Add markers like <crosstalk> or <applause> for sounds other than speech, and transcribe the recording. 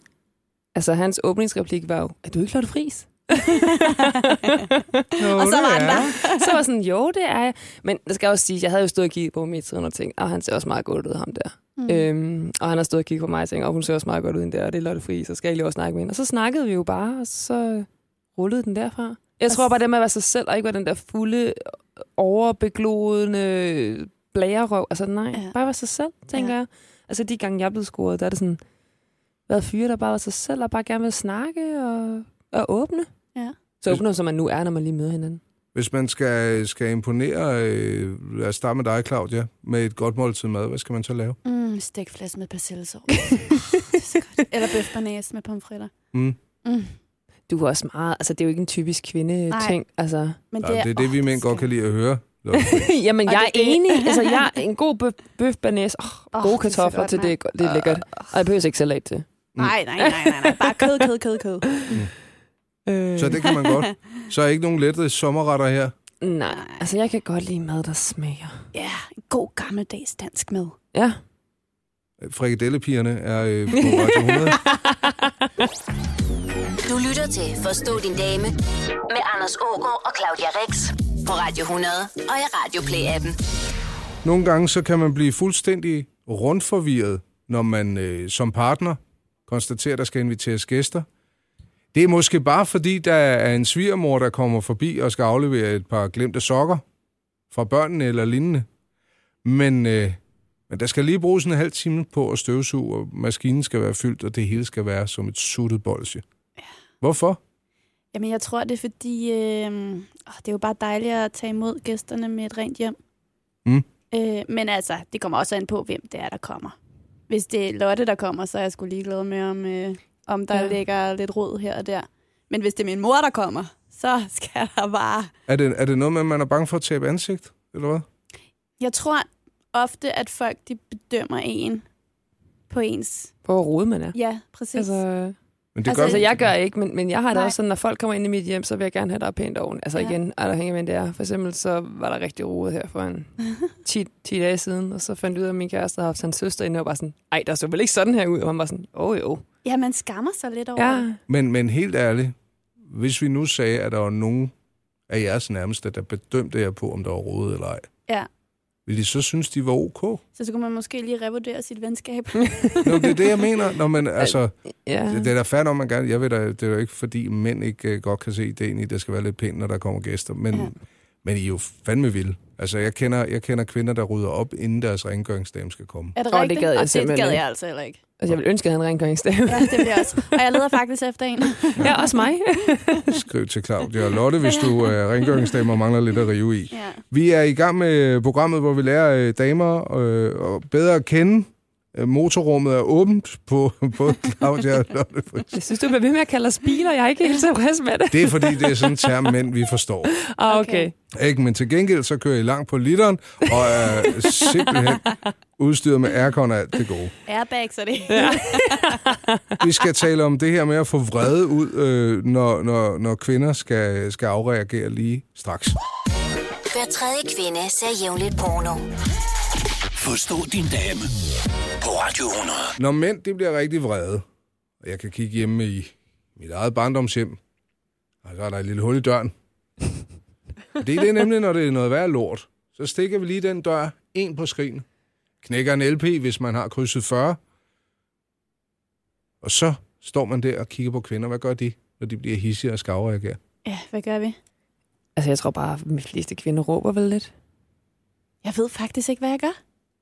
Altså, hans åbningsreplik var jo, er du ikke Lotte Friis? <laughs> Nå, <laughs> Og så det var han er. der. så var jeg sådan, jo, det er jeg. Men det skal jeg også sige, jeg havde jo stået og kigget på metroen og tænkt, og han ser også meget godt ud, ham der. Mm. Øhm, og han har stået og kigget på mig og tænkt, og hun ser også meget godt ud, den der, og det er Lotte Friis, så skal jeg lige over og snakke med hende. Og så snakkede vi jo bare, og så rullede den derfra. Jeg tror bare, det med at være sig selv, og ikke være den der fulde, overbeglodende blærerøv. Altså nej, Ja. ja. bare være sig selv, tænker Ja. ja. jeg. Altså de gange, jeg er blevet scoret, der er det sådan, været fyre, der bare var sig selv, og bare gerne vil snakke og, og åbne. Ja. Så åbne, som man nu er, når man lige møder <laughs> hinanden. Hvis man skal, skal imponere, øh, lad os starte med dig, Claudia, med et godt måltid mad, hvad skal man så lave? Mm, stikflæs med persillesov. eller bøf bearnaise med pomfritter. Mm. Mm. Du er også meget, altså det er jo ikke en typisk kvinde-ting. Altså. Men Det er, det, er det, vi åh, mænd godt skal- kan lide at høre. Så, <laughs> Jamen, Og jeg er det er det. <laughs> enig. Altså, jeg er en god bøf, bøf banæs. Oh, Åh, oh, gode det er så kartofler godt, Mm. til det, er go- det er lækkert. Og jeg behøver ikke salat til. Nej, nej, nej, nej, nej. Bare kød, kød, kød, kød. Øh. <laughs> så det kan man godt. Så er ikke nogen lette sommerretter her. Nej, altså jeg kan godt lide mad, der smager. <laughs> Ja, en god gammeldags dansk mad. Ja. Frikadellepigerne er øh, på Radio <laughs> 100. Du lytter til Forstå din dame med Anders Ågaard og Claudia Rex på Radio 100 og i Radio Play-appen. Nogle gange så kan man blive fuldstændig rundforvirret, når man øh, som partner konstaterer, at der skal inviteres gæster. Det er måske bare fordi, der er en svigermor, der kommer forbi og skal aflevere et par glemte sokker fra børnene eller lignende. Men, øh, men der skal lige bruges en halv time på at støvsuge, og maskinen skal være fyldt, og det hele skal være som et suttet bolsje. Hvorfor? Jamen, jeg tror, det er fordi, øh, åh, det er jo bare dejligt at tage imod gæsterne med et rent hjem. Mm. Øh, men altså, det kommer også an på, hvem det er, der kommer. Hvis det er Lotte, der kommer, så er jeg sgu ligeglad med, om, øh, om der Ja. ja. ligger lidt rod her og der. Men hvis det er min mor, der kommer, så <laughs> skal der bare... Er det, er det noget med, at man er bange for at tabe ansigt, eller hvad? Jeg tror ofte, at folk de bedømmer en på ens... På hvor rodet man er. Ja, præcis. Altså, Men Altså, det Altså, altså, vi- jeg gør ikke, men, men jeg har det Nej. også sådan, når folk kommer ind i mit hjem, så vil jeg gerne have, der er pænt oven. Altså Ja. ja. igen, afhængig af, hvem det er. For eksempel så var der rigtig roet her for <laughs> en 10, 10 dage siden, og så fandt jeg ud af, at min kæreste havde haft hans søster inde, og var sådan, ej, der så vel ikke sådan her ud? Og han var sådan, åh oh, jo. ja, man skammer sig lidt over det. Ja, Men, men helt ærligt, hvis vi nu sagde, at der var nogen af jeres nærmeste, der bedømte jer på, om der var råd eller ej, Ja. ville de så synes, de var ok? Så skulle man måske lige revurdere sit <laughs> venskab. Nå, det er det, jeg mener. Nå, <laughs> men altså, ja. det, det er da fair, når man gerne... Jeg ved da, det er jo ikke, fordi mænd ikke uh, godt kan se ideen i, at det skal være lidt pænt, når der kommer gæster, men, Ja. ja. men I er jo fandme vilde. Altså, jeg kender, jeg kender kvinder, der rydder op, inden deres rengøringsdame skal komme. Er det Åh, det rigtigt? gad jeg Åh, det simpelthen gad ikke. jeg altså heller ikke. Altså, jeg ville ønske, at han havde en rengøringsdame. Ja, det bliver jeg også. Og jeg leder faktisk efter en. Ja, også mig. Skriv til Claudia og Lotte, hvis du er uh, rengøringsdame og mangler lidt at rive i. Ja. Vi er i gang med programmet, hvor vi lærer øh, damer øh, og bedre at kende. Øh, Motorrummet er åbent på <laughs> både Claudia og Lotte Friis. Jeg synes, du bliver ved med at kalde os biler. Jeg er ikke helt tilfreds med det. Det er fordi, det er sådan en term, mænd vi forstår. Ah, okay. Okay. okay. Ikke, men til gengæld, så kører I langt på literen, og er simpelthen udstyret med aircon og alt det gode. Airbags er det. Vi skal tale om det her med at få vrede ud, øh, når, når, når kvinder skal, skal afreagere lige straks. Hver tredje kvinde ser jævnligt porno. Forstå din dame. På Radio 100. Når mænd de bliver rigtig vrede, Og jeg kan kigge hjemme i mit eget barndomshjem, og så er der et lille hul i døren. Fordi det er nemlig, når det er noget værd lort, så stikker vi lige den dør en på skrigen, knækker en LP, hvis man har krydset 40, og så står man der og kigger på kvinder. Hvad gør de, når de bliver hissige og skavreagerer? Ja, hvad gør vi? Altså, jeg tror bare, at de fleste kvinder råber vel lidt. Jeg ved faktisk ikke, hvad jeg gør.